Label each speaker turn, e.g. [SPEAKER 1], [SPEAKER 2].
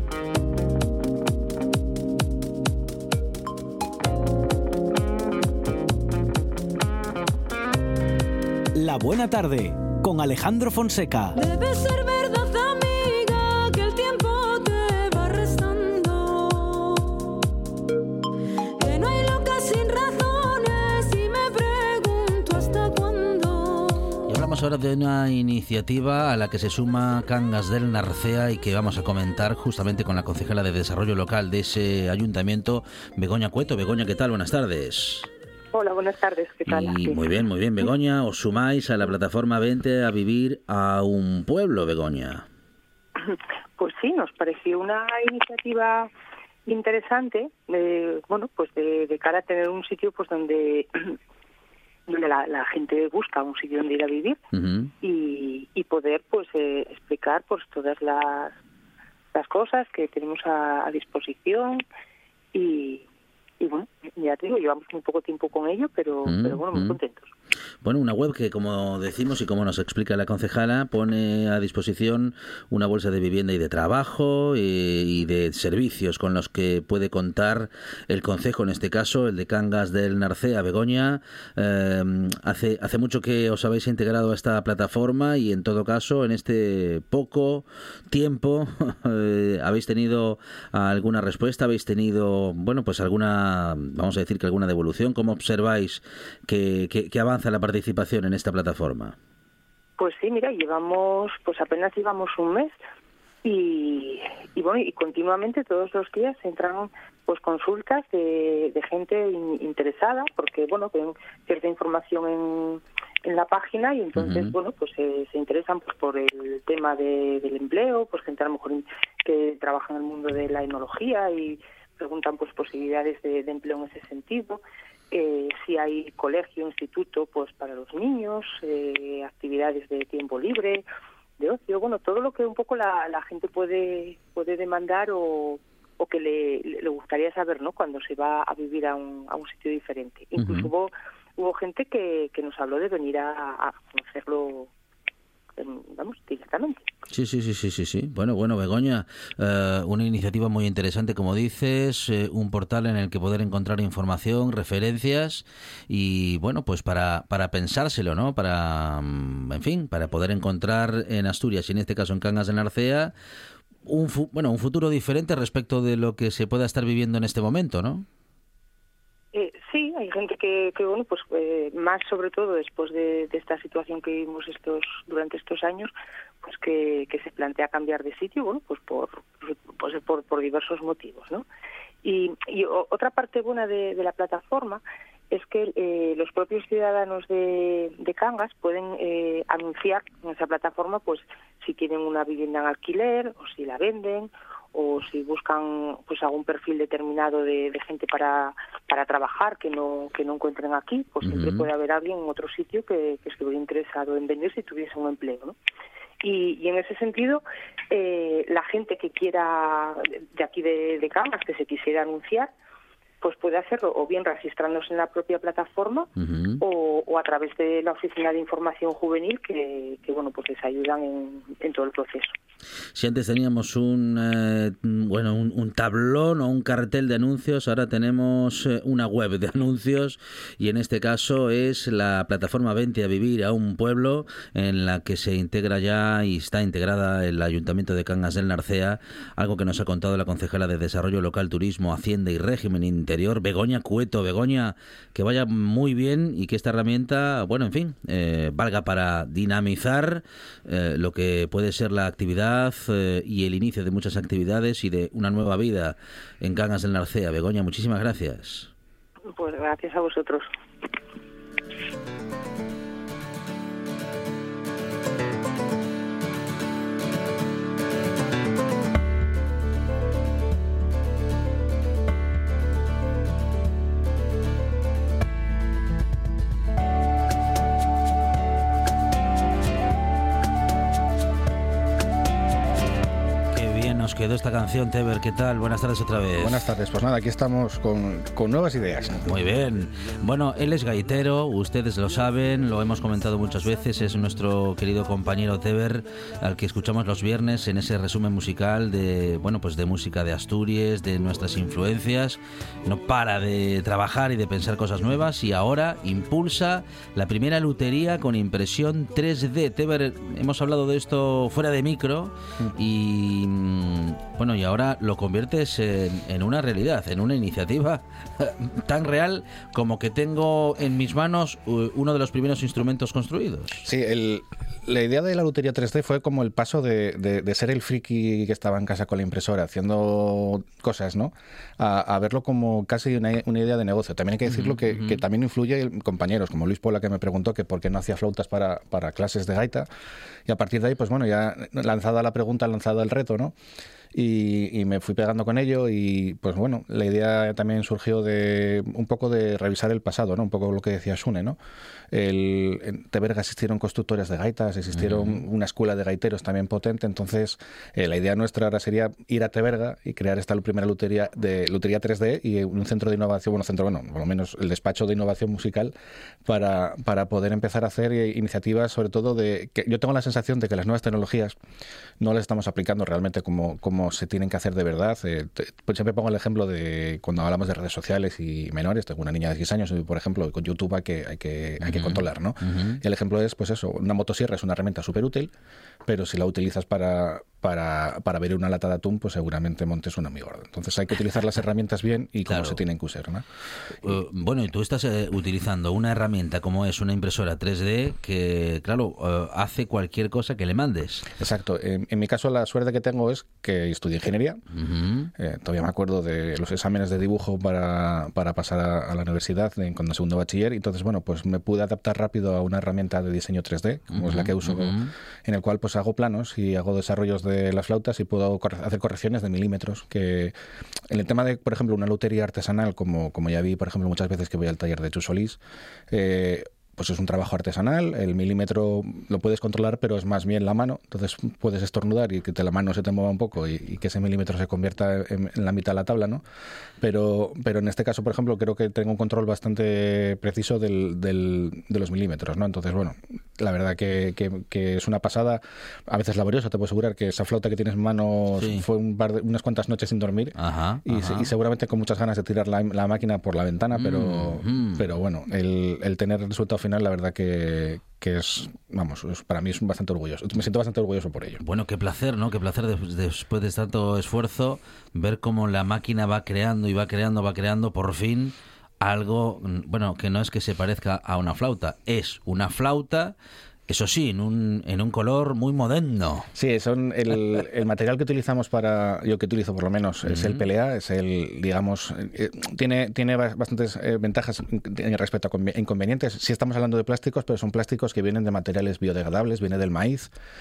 [SPEAKER 1] Buena Tarde con Alejandro Fonseca.
[SPEAKER 2] Debe ser verdad, amiga, que el tiempo te va restando. Que no hay locas sin razones y me pregunto hasta cuándo.
[SPEAKER 3] Y hablamos ahora de una iniciativa a la que se suma Cangas del Narcea y que vamos a comentar justamente con la concejala de Desarrollo Local de ese ayuntamiento, Begoña Cueto. Begoña, ¿qué tal? Buenas tardes.
[SPEAKER 4] Hola, buenas tardes, ¿qué tal?
[SPEAKER 3] Y muy bien, muy bien, Begoña. Os sumáis a la plataforma 20 a vivir a un pueblo, Begoña.
[SPEAKER 4] Pues sí, nos pareció una iniciativa interesante, de, bueno, pues de, de cara a tener un sitio pues donde donde la, la gente busca un sitio donde ir a vivir y, y poder pues eh, explicar pues todas las las cosas que tenemos a, a disposición y, y bueno ya te digo llevamos muy poco tiempo con ello pero
[SPEAKER 3] Mm,
[SPEAKER 4] pero bueno muy
[SPEAKER 3] mm.
[SPEAKER 4] contentos
[SPEAKER 3] Bueno, una web que, como decimos y como nos explica la concejala, pone a disposición una bolsa de vivienda y de trabajo y de servicios con los que puede contar el concejo, en este caso, el de Cangas del Narcea, Begoña. Eh, hace, hace mucho que os habéis integrado a esta plataforma y, en todo caso, en este poco tiempo, eh, ¿habéis tenido alguna respuesta? ¿Habéis tenido, bueno, pues alguna, vamos a decir que alguna devolución? ¿Cómo observáis que, que- que avanza la participación en esta plataforma?
[SPEAKER 4] Pues sí, mira, llevamos, pues apenas llevamos un mes y, y bueno, y continuamente todos los días entran pues consultas de, de gente in- interesada porque bueno, ven cierta información en, en la página y entonces bueno, pues se, se interesan pues por el tema de- del empleo, pues gente a lo mejor que trabaja en el mundo de la enología y preguntan pues posibilidades de, de empleo en ese sentido eh, si hay colegio, instituto, pues para los niños, eh, actividades de tiempo libre, de ocio, bueno, todo lo que un poco la, la gente puede puede demandar o, o que le, le gustaría saber, ¿no? Cuando se va a vivir a un, a un sitio diferente. Incluso hubo hubo gente que, que nos habló de venir a, a conocerlo, vamos, directamente.
[SPEAKER 3] Sí, sí, sí, sí, sí, sí. Bueno, bueno, Begoña, eh, una iniciativa muy interesante, como dices, eh, un portal en el que poder encontrar información, referencias y, bueno, pues para, para pensárselo, ¿no? Para, mm, en fin, para poder encontrar en Asturias y en este caso en Cangas de Narcea un, fu- bueno, un futuro diferente respecto de lo que se pueda estar viviendo en este momento, ¿no?
[SPEAKER 4] Hay gente que, que bueno, pues eh, más sobre todo después de, esta situación que vivimos estos durante estos años, pues que, que se plantea cambiar de sitio, bueno, pues por pues por, por diversos motivos, ¿no? Y, y otra parte buena de, de la plataforma es que eh, los propios ciudadanos de, de Cangas pueden eh, anunciar en esa plataforma, pues si tienen una vivienda en alquiler o si la venden o si buscan pues algún perfil determinado de, de gente para, para trabajar que no que no encuentren aquí, pues siempre puede haber alguien en otro sitio que, que estuviera interesado en vender si tuviese un empleo, ¿no? Y, y en ese sentido, eh, la gente que quiera, de aquí de, de Cangas, que se quisiera anunciar, pues puede hacerlo o bien registrándose en la propia plataforma o, o a través de la Oficina de Información Juvenil que, que bueno, pues les ayudan en, en todo el proceso.
[SPEAKER 3] Si antes teníamos un eh, bueno un, un tablón o un cartel de anuncios, ahora tenemos eh, una web de anuncios y en este caso es la plataforma 20 a vivir a un pueblo en la que se integra ya y está integrada el Ayuntamiento de Cangas del Narcea, algo que nos ha contado la concejala de Desarrollo Local, Turismo, Hacienda y Régimen Begoña Cueto. Begoña, que vaya muy bien y que esta herramienta, bueno, en fin, eh, valga para dinamizar eh, lo que puede ser la actividad eh, y el inicio de muchas actividades y de una nueva vida en Cangas del Narcea. Begoña, muchísimas gracias.
[SPEAKER 4] Pues gracias a vosotros.
[SPEAKER 3] Quedó esta canción, Teber. ¿Qué tal? Buenas tardes otra vez.
[SPEAKER 5] Buenas tardes. Pues nada, aquí estamos con, con nuevas ideas.
[SPEAKER 3] Muy bien. Bueno, él es gaitero, ustedes lo saben, lo hemos comentado muchas veces. Es nuestro querido compañero Teber, al que escuchamos los viernes en ese resumen musical de, bueno, pues de música de Asturias, de nuestras influencias. No para de trabajar y de pensar cosas nuevas y ahora impulsa la primera lutería con impresión 3D. Teber, hemos hablado de esto fuera de micro y mm, bueno, y ahora lo conviertes en, en una realidad, en una iniciativa tan real como que tengo en mis manos uh, uno de los primeros instrumentos construidos.
[SPEAKER 5] Sí, el, la idea de la lutería 3D fue como el paso de, de- de ser el friki que estaba en casa con la impresora haciendo cosas, ¿no? A, a verlo como casi una, una idea de negocio. También hay que decirlo
[SPEAKER 3] Ujú,
[SPEAKER 5] que,
[SPEAKER 3] ujú.
[SPEAKER 5] que también influye compañeros, como Luis Pola, que me preguntó que por qué no hacía flautas para, para clases de gaita. Y a partir de ahí, pues bueno, ya lanzada la pregunta, lanzado el reto, ¿no? Y, y me fui pegando con ello y pues bueno, la idea también surgió de un poco de revisar el pasado, ¿no? Un poco lo que decía Sune, ¿no? El, en Teberga existieron constructores de gaitas, existieron una escuela de gaiteros también potente, entonces eh, la idea nuestra ahora sería ir a Teberga y crear esta primera lutería de lutería 3D y un centro de innovación, bueno, centro, bueno, por lo menos el despacho de innovación musical para, para poder empezar a hacer eh, iniciativas, sobre todo de que yo tengo la sensación de que las nuevas tecnologías no las estamos aplicando realmente como, como se tienen que hacer de verdad. Eh, te- pues siempre pongo el ejemplo de cuando hablamos de redes sociales y menores, tengo una niña de 10 años por ejemplo, con YouTube hay que, hay que, hay que controlar, ¿no? Y el ejemplo es, pues eso, una motosierra es una herramienta súper útil, pero si la utilizas para, para, para ver una lata de atún, pues seguramente montes una muy gorda. Entonces hay que utilizar las herramientas bien y como
[SPEAKER 3] Claro.
[SPEAKER 5] se tienen que usar, ¿no?
[SPEAKER 3] Uh, bueno, y tú estás eh, utilizando una herramienta como es una impresora 3D que, claro, uh, hace cualquier cosa que le mandes.
[SPEAKER 5] Exacto. En, en mi caso, la suerte que tengo es que estudié ingeniería. Eh, todavía me acuerdo de los exámenes de dibujo para, para pasar a, a la universidad en, cuando segundo bachiller. Y entonces, bueno, pues me pude adaptar rápido a una herramienta de diseño 3D, como es la que uso, en el cual pues hago planos y hago desarrollos de las flautas y puedo hacer correcciones de milímetros. Que en el tema de, por ejemplo, una lutería artesanal, como, como ya vi, por ejemplo, muchas veces que voy al taller de Chu Solís, eh, pues es un trabajo artesanal, el milímetro lo puedes controlar, pero es más bien la mano, entonces puedes estornudar y que la mano se te mueva un poco y, que ese milímetro se convierta en, la mitad de la tabla, ¿no? Pero, pero en este caso, por ejemplo, creo que tengo un control bastante preciso del- de los milímetros, ¿no? Entonces, bueno, la verdad que, que- que es una pasada, a veces laboriosa, te puedo asegurar que esa flauta que tienes en manos
[SPEAKER 3] Sí.
[SPEAKER 5] fue un par de- unas cuantas noches sin dormir
[SPEAKER 3] Ajá,
[SPEAKER 5] y, se-
[SPEAKER 3] ajá.
[SPEAKER 5] y seguramente con muchas ganas de tirar la, la máquina por la ventana, pero,
[SPEAKER 3] Mm, mm.
[SPEAKER 5] pero bueno, el, el tener el resultado final, la verdad que, que es, vamos, es- para mí es bastante orgulloso. Me siento bastante orgulloso por ello.
[SPEAKER 3] Bueno, qué placer, ¿no? Qué placer de- después de tanto esfuerzo ver cómo la máquina va creando y va creando, va creando por fin algo, bueno, que no es que se parezca a una flauta, es una flauta, eso sí, en un, en un color muy moderno.
[SPEAKER 5] Sí, son el, el material que utilizamos para, yo que utilizo por lo menos, es el PLA, es el, digamos, eh, tiene, tiene bas- bastantes eh, ventajas en respecto a conve- inconvenientes. Sí estamos hablando de plásticos, pero son plásticos que vienen de materiales biodegradables, viene del maíz.